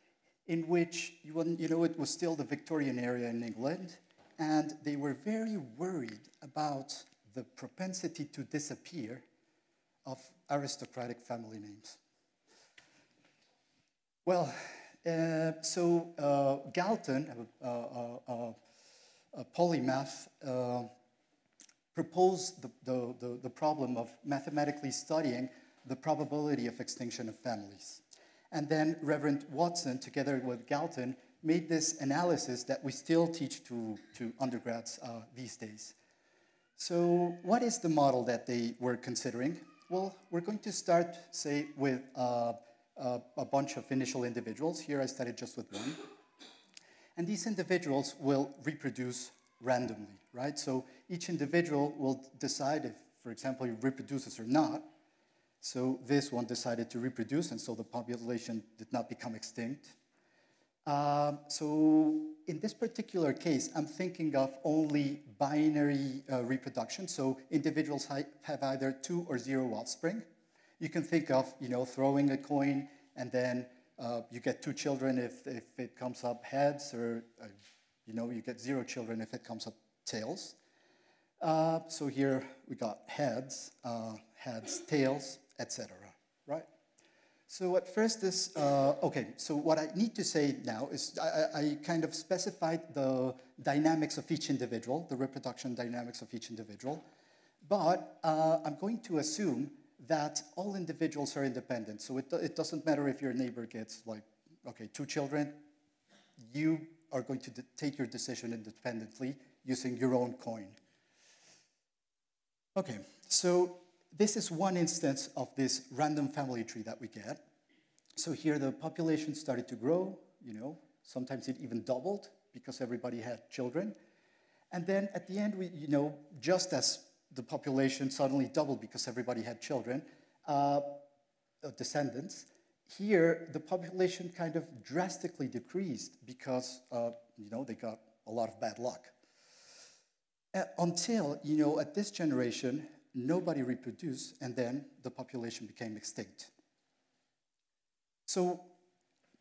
in which, you know, it was still the Victorian era in England, and they were very worried about the propensity to disappear of aristocratic family names. Well, uh, so uh, Galton, a, a, a polymath, uh, proposed the, the, the, the problem of mathematically studying the probability of extinction of families. And then Reverend Watson, together with Galton, made this analysis that we still teach to, to undergrads uh, these days. So what is the model that they were considering? Well, we're going to start, say, with uh, uh, a bunch of initial individuals. Here I started just with one. And these individuals will reproduce randomly, right? So each individual will decide if, for example, he reproduces or not. So this one decided to reproduce, and so the population did not become extinct. Um, so in this particular case, I'm thinking of only binary uh, reproduction. So individuals have either two or zero offspring. You can think of, you know, throwing a coin and then uh, you get two children if, if it comes up heads or, uh, you know, you get zero children if it comes up tails. Uh, so here we got heads, uh, heads, tails, etc. Right? So at first this, uh, okay, so what I need to say now is I, I, kind of specified the dynamics of each individual, the reproduction dynamics of each individual, but uh, I'm going to assume that all individuals are independent. So it, it doesn't matter if your neighbor gets like, okay, two children, you are going to take your decision independently using your own coin. Okay, so this is one instance of this random family tree that we get. So here the population started to grow, you know, sometimes it even doubled because everybody had children. And then at the end, we, you know, just as the population suddenly doubled because everybody had children, uh, descendants, here the population kind of drastically decreased because, uh, you know, they got a lot of bad luck. Uh, until, you know, at this generation, nobody reproduced, and then the population became extinct. So